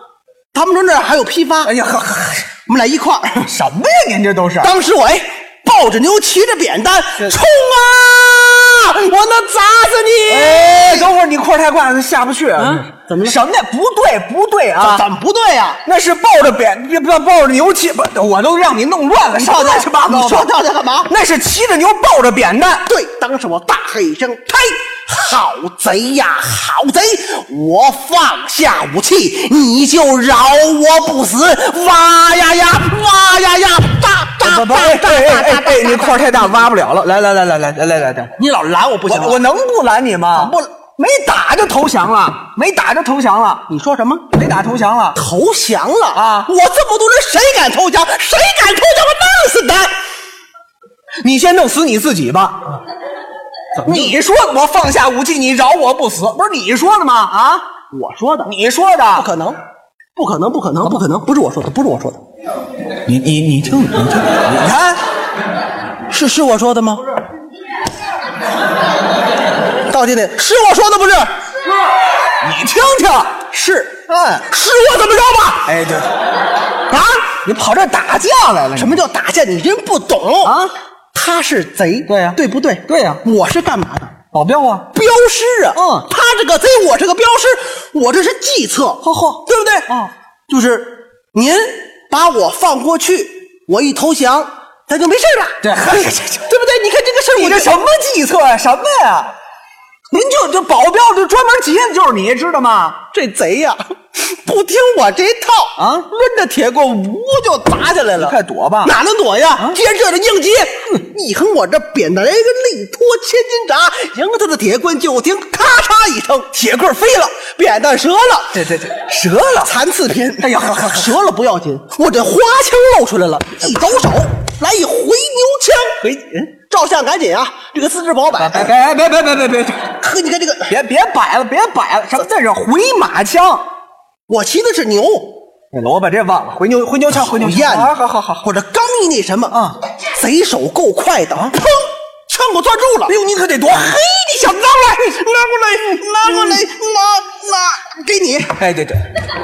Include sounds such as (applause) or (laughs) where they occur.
他们说那儿还有批发，哎呀呵呵呵，我们俩一块儿。什么呀？您这都是当时我哎，抱着牛，骑着扁担，这冲啊！我能砸死你！哎，等会儿你块儿太快了，下不去啊？怎么了什么呀？不对，不对啊！怎么不对呀、那是抱着扁，不抱着牛骑，不，我都让你弄乱了，什么乱七八你糟说的。到底干嘛？那是骑着牛抱着扁担，对，当时我大喝一声：“开！好贼呀，好贼！我放下武器，你就饶我不死！”哇呀呀，哇呀呀，哒哒不不，哒哎哒哎哒哎哒哎，哒你块儿太大，挖不了了。来来来来来来来来来，你老拦我不行我我能不拦你吗？不没打就投降了，没打就投降了，你说什么？没打投降了。投降了啊我这么多人，谁敢投降？谁敢投降？我弄死他！你先弄死你自己吧。你说的，我放下武器，你饶我不死，不是你说的吗？啊，我说的，你说的，不可能，不可能，不可能，不可能，不是我说的，不是我说的，你你你听你听，你看是是我说的吗？到底得是我说的不是？你听听，是，哎嗯，是我怎么着吧？哎对，啊，你跑这儿打架来了？什么？叫打架？你真不懂啊！他是贼，对呀对不对？对呀我是干嘛的？保镖啊？镖师啊，嗯他这个贼，我这个镖师，我这是计策，嚯嚯对不对？嗯，就是您把我放过去，我一投降，咱就没事了， (laughs) 对对不 (laughs) 对？你看这个事儿，你我这这什么计策呀、什么呀？您就这保镖，就专门劫的就是你，知道吗？这贼呀、 (laughs) 不听我这套啊抡着铁棍呜就砸下来了。快躲吧哪能躲啊嗯呀？接着就是应急。哼你看我这扁担来个力托千斤闸，迎他的铁棍就听咔嚓一声，铁棍飞了，扁担折了。这这这折了，残次品。哎呀，折了不要紧，我这花枪露出来了，一抖手来一回牛枪，回照相赶紧啊！这个资质保别百，别别别别别别别呵，你看这个，别别摆了，别摆了，什么这是回马枪？我骑的是牛，那我哎把这忘了，回牛回牛枪，回牛讨厌枪，好好好好好，我这刚一那什么啊，贼手够快的，砰，枪给我攥住了。哎呦，你可得多嘿，你小子拿过来，嗯拿过来，拿过来，拿拿，给你，哎，对对，